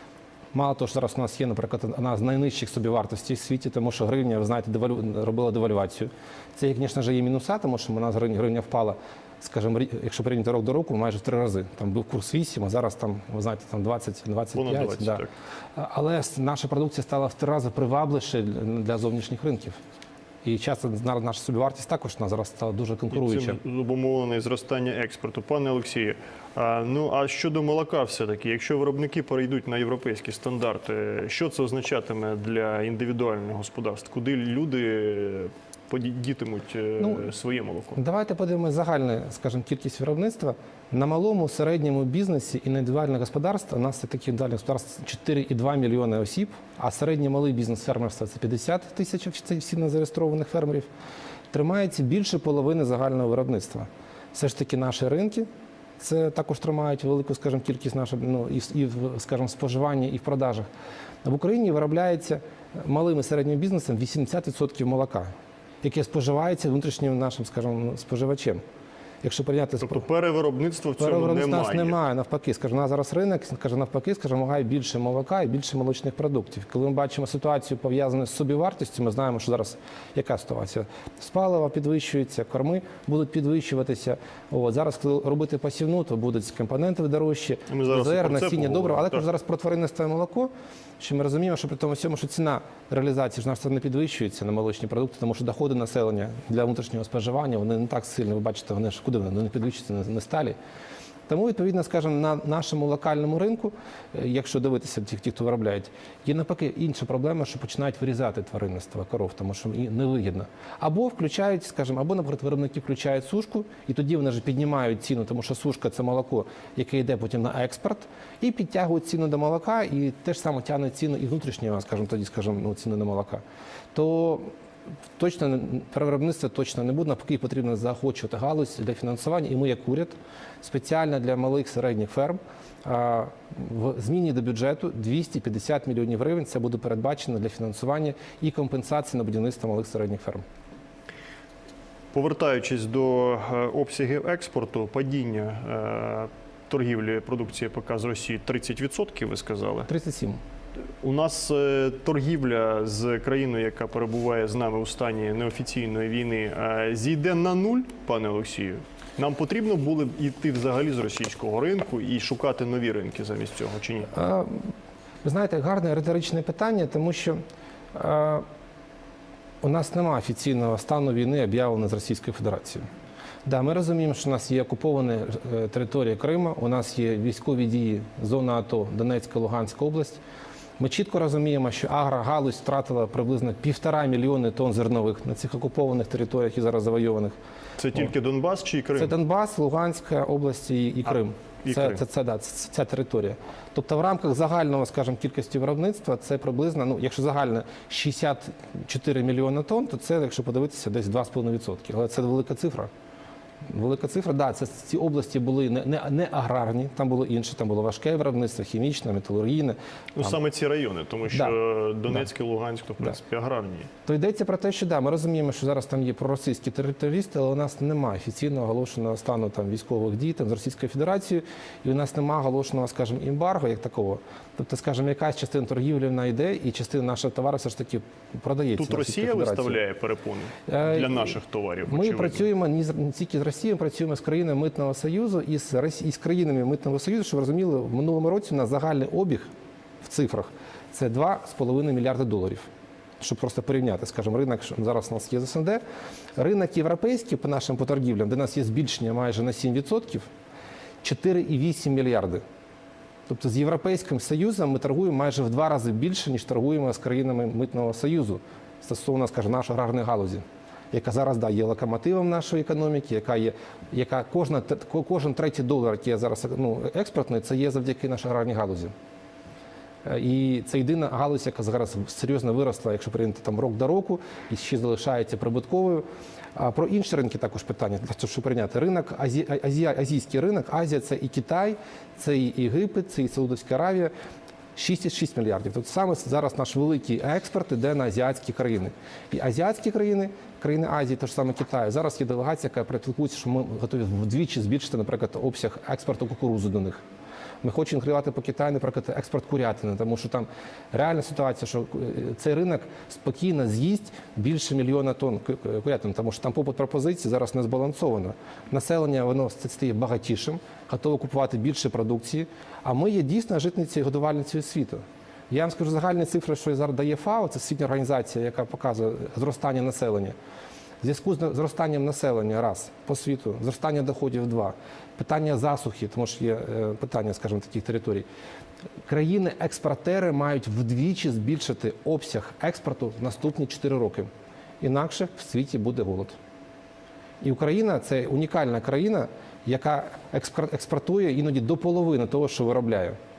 Мало того, що зараз у нас є, наприклад, одна з найнижчих собівартостей в світі, тому що гривня, ви знаєте, девалю... робила девальвацію. Це, звісно є мінуса, тому що у нас гривня впала, скажімо, якщо порівняти рок до року, майже в три рази. Там був курс 8, а зараз там, ви знаєте, там 20, 25. 20, да. так. Але наша продукція стала в три рази привабливіше для зовнішніх ринків. І часто наша собівартість також вона зараз стала дуже конкуруюча. Цим обумовлене зростання експорту. Пане Олексію, ну а щодо молока, все-таки, якщо виробники перейдуть на європейські стандарти, що це означатиме для індивідуальних господарств? Куди люди подітимуть е, Ну, своє молоко? Давайте подивимося загальну, скажімо, кількість виробництва. На малому середньому бізнесі і на індивідуальне господарство у нас це такі індивідуальні господарства 4,2 мільйони осіб, а середній малий бізнес фермерства це 50 тисяч офіційно зареєстрованих фермерів. Тримається більше половини загального виробництва. Все ж таки наші ринки. Це також тримають велику, скажімо, кількість нашого ну, і, в- скажімо, споживанні, і в продажах. В Україні виробляється малим і середнім бізнесом 80% молока, яке споживається внутрішнім нашим, скажімо, споживачем. Якщо порівняти з Тобто перевиробництва в цьому Переворотності немає. нас немає. Навпаки, скажу, у нас зараз ринок каже навпаки, скажімо, більше молока і більше молочних продуктів. Коли ми бачимо ситуацію пов'язану з собівартістю, ми знаємо, що зараз яка ситуація? Спалива підвищується, корми будуть підвищуватися. От зараз, коли робити посівну, то будуть компоненти дорожчі, це насіння добре, але так. також зараз про тваринництво і молоко. Що ми розуміємо, що при тому всьому, що ціна реалізації ж нас не підвищується на молочні продукти, тому що доходи населення для внутрішнього споживання вони не так сильно. Ви бачите, вони ж куди вони не підвищуються, не сталі. Тому, відповідно, скажімо, на нашому локальному ринку, е, якщо дивитися ті, ті, хто виробляють, є навпаки інша проблема, що починають вирізати тваринництво коров, тому що невигідно. Або включають, скажімо, або, наприклад, виробники включають сушку, і тоді вони ж піднімають ціну, тому що сушка це молоко, яке йде потім на експорт, і підтягують ціну до молока, і теж саме тягне ціну і внутрішнього, скажімо, тоді, скажімо, ну, ціну на молока. То точно переробництва точно не буде. Навпаки, потрібно заохочувати галузь для фінансування. І ми, як уряд, спеціально для малих середніх ферм в зміні до бюджету 250 мільйонів гривень. Це буде передбачено для фінансування і компенсації на будівництво малих середніх ферм. Повертаючись до е, обсягів експорту, падіння е, торгівлі продукції ПК з Росії 30%, ви сказали. 37. У нас е, торгівля з країною, яка перебуває з нами у стані неофіційної війни, е, зійде на нуль, пане Олексію. Нам потрібно було б йти взагалі з російського ринку і шукати нові ринки замість цього, чи ні? Ви знаєте, гарне риторичне питання, тому що а, у нас немає офіційного стану війни, об'явленого з Російською Федерацією. Да, ми розуміємо, що у нас є окупована е, територія Криму, у нас є військові дії, зона АТО, Донецька, Луганська область. Ми чітко розуміємо, що агрогалузь втратила приблизно півтора мільйони тонн зернових на цих окупованих територіях і зараз завойованих. Це тільки Донбас чи Крим? Це Донбас, Луганська область і, і А, Крим. і це, Крим. Це, це, да, це, ця територія. Тобто в рамках загального, скажімо, кількості виробництва це приблизно, ну, якщо загально 64 мільйони тонн, то це, якщо подивитися, десь 2,5%. Але це велика цифра. Велика цифра, да, це ці області були не, не, не аграрні, там було інше, там було важке виробництво, хімічне, металургійне. Ну Там. саме ці райони, тому що Донецьк і Луганськ, то в Да. принципі аграрні. То йдеться про те, що да, ми розуміємо, що зараз там є проросійські терористи, але у нас немає офіційно оголошеного стану там військових дій там з Російською Федерацією, і у нас немає оголошеного, скажімо, ембарго як такого. Тобто, скажімо, якась частина торгівлі вона йде, і частина нашого товару все ж таки продається. Тут Росія Федерацію. виставляє перепони Е, для наших товарів. Ми очевидно. працюємо не не тільки з Росією, працюємо з країнами Митного Союзу і з, і з країнами Митного Союзу, щоб ви розуміли, в минулому році на загальний обіг в цифрах це 2,5 мільярди доларів. Щоб просто порівняти, скажімо, ринок що зараз у нас є з СНД. Ринок європейський по нашим по торгівлям, де у нас є збільшення майже на 7%, 4,8 мільярди. Тобто з Європейським Союзом ми торгуємо майже в два рази більше, ніж торгуємо з країнами Митного Союзу стосовно, скажімо, нашої аграрної галузі, яка зараз да, є локомотивом нашої економіки, яка є, яка кожна, кожен третій долар, який є зараз ну, експортний, це є завдяки нашій аграрній галузі. Е, І це єдина галузь, яка зараз серйозно виросла, якщо прийняти там рок до року, і ще залишається прибутковою. А про інші ринки також питання, щоб прийняти ринок, Азі, Азія, азійський ринок, Азія це і Китай, це і Єгипет, це і Саудовська Аравія. 6,6 мільярдів. Тобто саме зараз наш великий експорт іде на азіатські країни. І азіатські країни, країни Азії, теж саме Китаю. Зараз є делегація, яка практикується, що ми готові вдвічі збільшити, наприклад, обсяг експорту кукурудзи до них. Ми хочемо інкривати по Китаю, наприклад, експорт курятини, тому що там реальна ситуація, що е, цей ринок спокійно з'їсть більше мільйона тонн ку- ку- курятини, тому що там попит пропозиції зараз не збалансовано. Населення воно стає багатішим, готове купувати більше продукції. А ми є дійсно житницею і годувальницею світу. Я вам скажу загальні цифри, що зараз дає ФАО, це світня організація, яка показує зростання населення. В зв'язку з зростанням населення раз по світу, зростання доходів два, питання засухи, тому що є е, питання, скажімо, таких територій. Країни-експортери мають вдвічі збільшити обсяг експорту в наступні 4 роки. Інакше в світі буде голод. І Україна це унікальна країна, яка експор- експортує іноді до половини того, що виробляє.